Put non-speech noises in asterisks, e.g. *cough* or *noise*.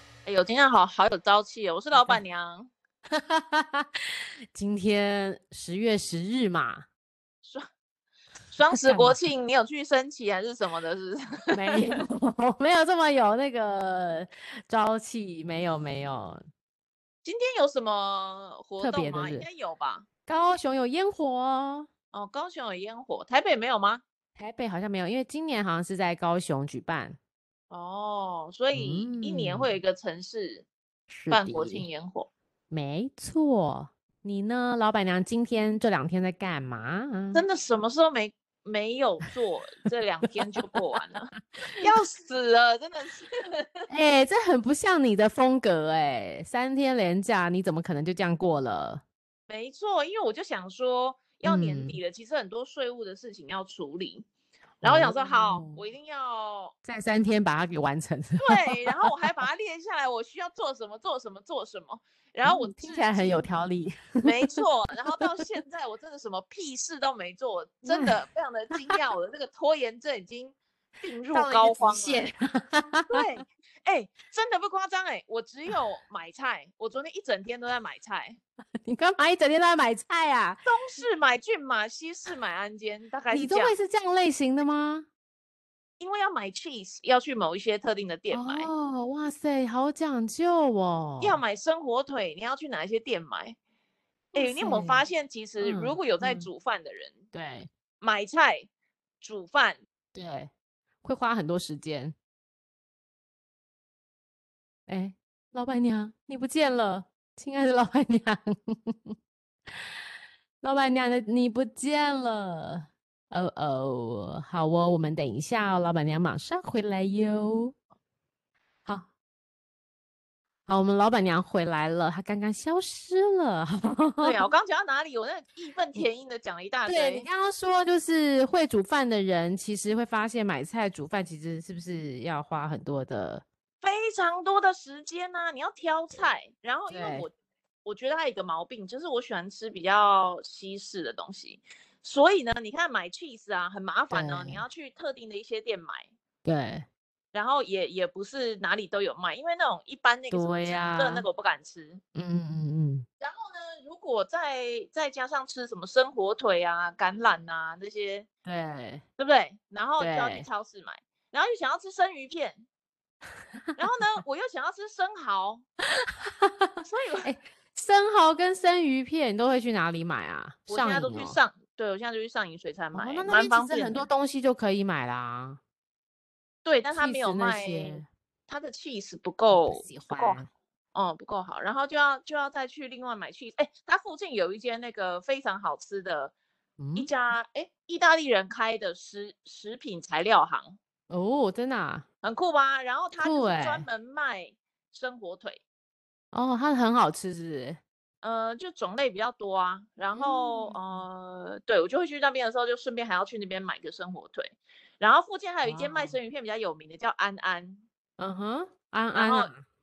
哎呦，今天好好有朝气哦！我是老板娘， *laughs* 今天十月十日嘛，双十国庆你有去升旗还是什么的？是不 *laughs* 是？没有没有这么有那个朝气，没有没有。今天有什么活特动别的吗？日应该有吧？高雄有烟火哦，哦，高雄有烟火，台北没有吗？台北好像没有，因为今年好像是在高雄举办。哦，所以一年会有一嗯个城市是办的国庆烟火。没错。你呢，老板娘？今天这两天在干嘛啊？真的什么事都没没有做，这两天就过完了，要死了，真的是。哎、这很不像你的风格哎、三天连假，你怎么可能就这样过了？没错，因为我就想说，要年嗯底了，其实很多税务的事情要处理，然后我想说，好，我哦一定要在三天把它给完成。对，然后我还 *laughs* 把它列下来，我需要做什么，做什么，做什么。然后我嗯听至起来很有今条理。没错，然后到现在我真的什么屁事都没做， *laughs* 我真的非常的惊讶，我的这个拖延症已经病入到了一个极膏肓了限。对，哎、真的不夸张哎，我只有买菜，我昨天一整天都在买菜， *laughs* 你干嘛一整天都在买菜啊？东市买骏马，西市买鞍鞯，大概你是这都样会。是这样类型的吗？因为要买 cheese，要去某一些特定的店买；哦，哇塞，好讲究哦。要买生火腿，你要去哪一些店买？哎、你有没有塞发现，其实如嗯果有在嗯煮饭的人，对买菜、*laughs* 煮饭，对，会花很多时间。哎，老板娘，你不见了，亲爱的老板娘， *laughs* 老板娘的你不见了。哦哦，好哦，我们等一下哦，老板娘马上回来哟。好，好，我们老板娘回来了，她刚刚消失了。 *laughs* 对啊，我刚讲到哪里？我那个义愤填膺的讲了一大嗯对你堆。刚刚说，就是会煮饭的人，其实会发现买菜煮饭其实是不是要花很多的？非常多的时间呐、你要挑菜。然后因为对我我觉得还有一个毛病，就是我喜欢吃比较西式的东西，所以呢，你看买 cheese 啊很麻烦哦，你对要去特定的一些店买，对，然后也也不是哪里都有卖，因为那种一般那个什么对清呀炖那个我不敢吃。嗯嗯然后呢，如果再再加上吃什么生火腿啊、橄榄啊这些，嗯，对不对？然后就要去对超市买，然后又想要吃生 *laughs* 鱼片，然后呢，我又想要吃生蚝，所 *laughs* 以我对。哎，生蚝跟生鱼片你都会去哪里买啊？我现上在瘾都去哦上，对我现在就去上影水产买哦，欸，那那蛮边方其实便很的多东西就可以买啦。对， *laughs* 但它没 cheese 有那卖，些，它的 cheese 不我不够，喜不够欢。哦，不够好，然后就要就要再去另外买 cheese。哎，它附近有一间那个非常好吃的，一嗯，家哎意大利人开的食食品材料行，哦，真的啊，很酷吧？然后它就酷是专欸门卖生火腿。哦，它很好吃，是不是？呃，就种类比较多啊，然后嗯呃，对我就会去那边的时候，就顺便还要去那边买个生火腿，然后附近还有一间卖哇生鱼片比较有名的叫安安，嗯哼，安然安后啊，